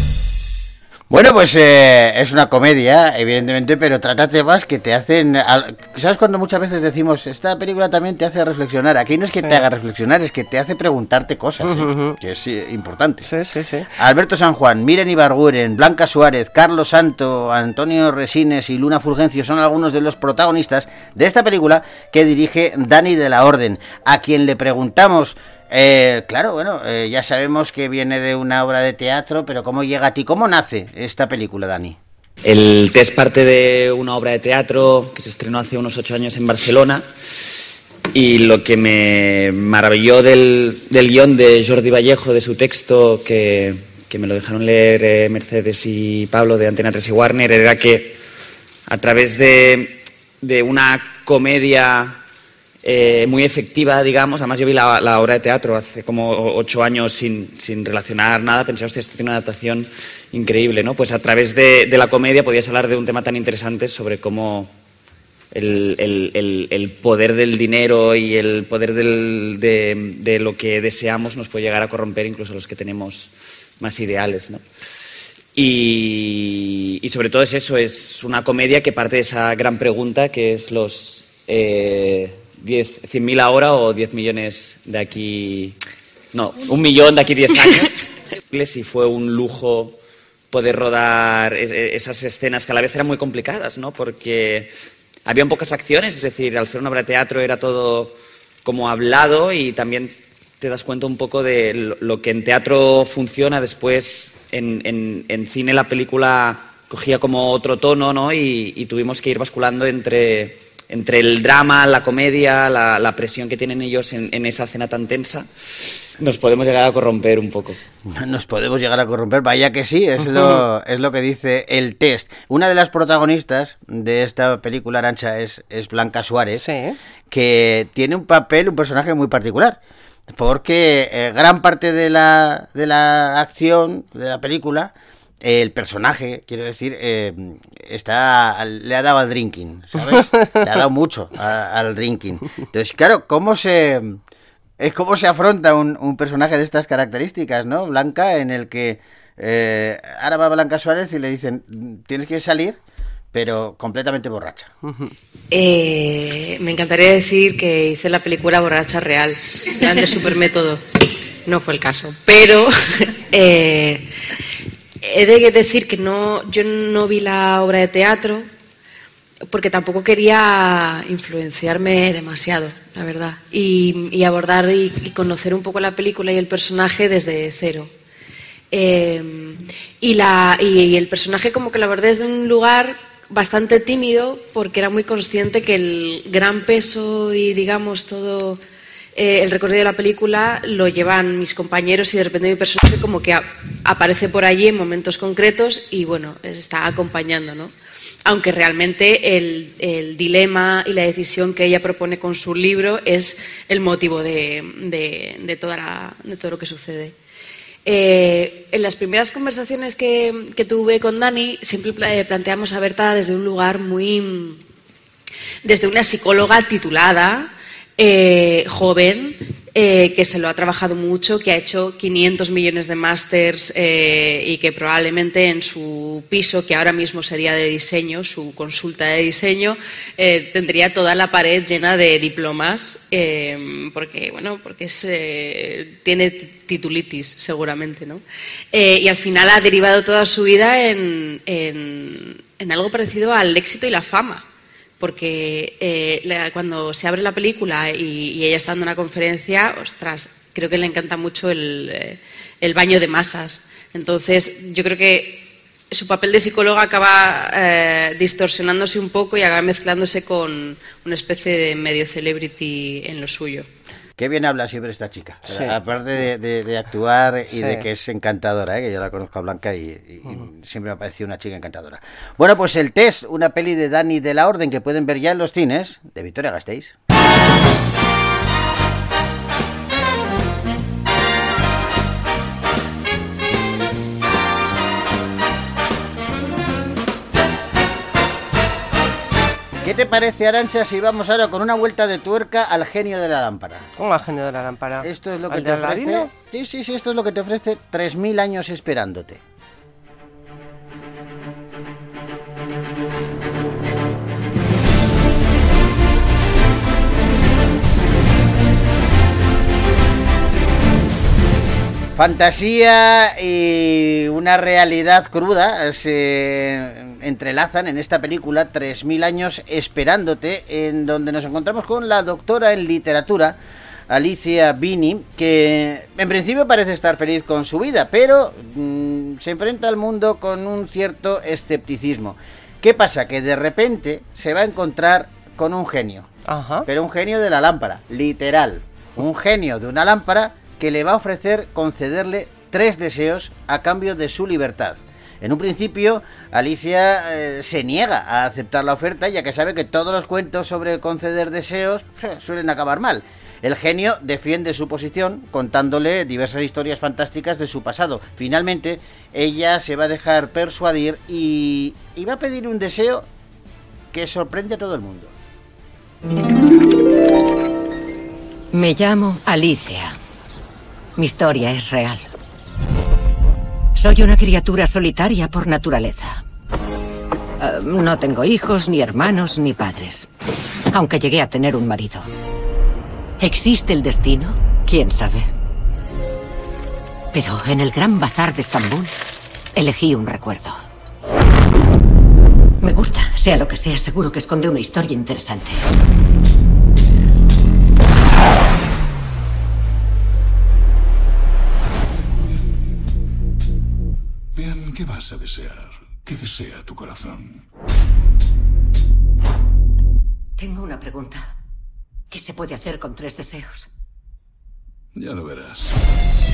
Bueno, pues eh, es una comedia, evidentemente, pero trata temas que te hacen... al- ¿Sabes cuando muchas veces decimos, esta película también te hace reflexionar? Aquí no es que Sí. te haga reflexionar, es que te hace preguntarte cosas, ¿eh? Que es eh, importante. Sí, sí, sí. Alberto San Juan, Miren Ibarguren, Blanca Suárez, Carlos Santo, Antonio Resines y Luna Fulgencio son algunos de los protagonistas de esta película que dirige Dani de la Orden, a quien le preguntamos, eh, claro, bueno, eh, ya sabemos que viene de una obra de teatro, pero ¿cómo llega a ti? ¿Cómo nace esta película, Dani? El test parte de una obra de teatro que se estrenó hace unos ocho años en Barcelona y lo que me maravilló del, del guion de Jordi Vallejo, de su texto, que, que me lo dejaron leer eh, Mercedes y Pablo de Antena 3 y Warner, era que a través de, de una comedia eh, muy efectiva, digamos. Además, yo vi la, la obra de teatro hace como ocho años sin, sin relacionar nada. Pensé, hostia, esto tiene una adaptación increíble, ¿no? Pues a través de, de la comedia podías hablar de un tema tan interesante sobre cómo el, el- el- poder del dinero y el poder del- de, de lo que deseamos nos puede llegar a corromper incluso los que tenemos más ideales, ¿no? Y, y sobre todo es eso, es una comedia que parte de esa gran pregunta que es los eh, 10, 100.000 ahora o 10 millones de aquí... No, un millón de aquí 10 años. y fue un lujo poder rodar es- esas escenas que a la vez eran muy complicadas, ¿no? Porque habían pocas acciones, es decir, al ser una obra de teatro era todo como hablado y también te das cuenta un poco de lo- que en teatro funciona después en, en- en cine la película cogía como otro tono, ¿no? Y, y tuvimos que ir basculando entre, entre el drama, la comedia, la, la presión que tienen ellos en, en esa escena tan tensa. Nos podemos llegar a corromper un poco. Nos podemos llegar a corromper, vaya que sí, es lo, es lo que dice el test. Una de las protagonistas de esta película, Arancha, es, es Blanca Suárez, que tiene un papel, un personaje muy particular. Porque eh, gran parte de la, de la acción de la película, el personaje, quiero decir, eh, está le ha dado al drinking, ¿sabes? Le ha dado mucho al drinking. Entonces, claro, ¿cómo se, es cómo se afronta un, personaje de estas características, ¿no? Blanca, en el que eh, ahora va Blanca Suárez y le dicen, tienes que salir, pero completamente borracha. Eh, me encantaría decir que hice la película Borracha Real, grande supermétodo. No fue el caso. Pero he de decir que no, yo no vi la obra de teatro porque tampoco quería influenciarme demasiado, la verdad, y, abordar y, y conocer un poco la película y el personaje desde cero. Eh, y, la, y el personaje como que lo abordé desde un lugar bastante tímido porque era muy consciente que el gran peso y digamos todo eh, el recorrido de la película lo llevan mis compañeros y de repente mi personaje como que aparece por allí en momentos concretos y bueno, está acompañando, ¿no? Aunque realmente el, dilema y la decisión que ella propone con su libro es el motivo de, toda la- de todo lo que sucede. Eh, en las primeras conversaciones que, que tuve con Dani, siempre eh, planteamos a Berta desde un lugar muy. desde una psicóloga titulada, eh, joven, eh, que se lo ha trabajado mucho, que ha hecho 500 millones de másters eh, y que probablemente en su piso, que ahora mismo sería de diseño, su consulta de diseño, tendría toda la pared llena de diplomas, porque bueno, porque es, eh, tiene titulitis seguramente, ¿no? Y al final ha derivado toda su vida en- en algo parecido al éxito y la fama porque eh, la- cuando se abre la película y, ella está dando una conferencia, ostras, creo que le encanta mucho el, eh, baño de masas. Entonces, yo creo que su papel de psicóloga acaba eh, distorsionándose un poco y acaba mezclándose con una especie de medio celebrity en lo suyo. Qué bien habla siempre esta chica. Sí. Aparte de, de- de actuar y Sí. de que es encantadora, ¿eh? que yo la conozco a Blanca y, siempre me ha parecido una chica encantadora. Bueno, pues el test, una peli de Dani de la Orden que pueden ver ya en los cines, de Victoria Gasteiz. ¿Qué ¿Qué te parece, Arancha, si vamos ahora con una vuelta de tuerca al genio de la lámpara? ¿Cómo al genio de la lámpara? Esto es lo que ¿Al te ofrece. Sí, sí, sí, esto es lo que te ofrece 3000 años esperándote. Fantasía y una realidad cruda se entrelazan en esta película 3000 años esperándote, en donde nos encontramos con la doctora en literatura, Alicia Bini, que en principio parece estar feliz con su vida, pero mm, se enfrenta al mundo con un cierto escepticismo. ¿Qué pasa? Que de repente se va a encontrar con un genio, Ajá. pero un genio de la lámpara, literal, un genio de una lámpara que le va a ofrecer concederle tres deseos a cambio de su libertad. En un principio, Alicia eh, se niega a aceptar la oferta, ya que sabe que todos los cuentos sobre conceder deseos eh, suelen acabar mal. El genio defiende su posición contándole diversas historias fantásticas de su pasado. Finalmente, ella se va a dejar persuadir y, y va a pedir un deseo que sorprende a todo el mundo. Me llamo Alicia. Mi historia es real. Soy una criatura solitaria por naturaleza. Eh, no tengo hijos, ni hermanos, ni padres. Aunque llegué a tener un marido. ¿Existe el destino? ¿Quién sabe? Pero en el gran bazar de Estambul elegí un recuerdo. Me gusta, sea lo que sea, seguro que esconde una historia interesante. ¿Qué vas a desear? ¿Qué desea tu corazón? Tengo una pregunta. ¿Qué se puede hacer con tres deseos? Ya lo verás.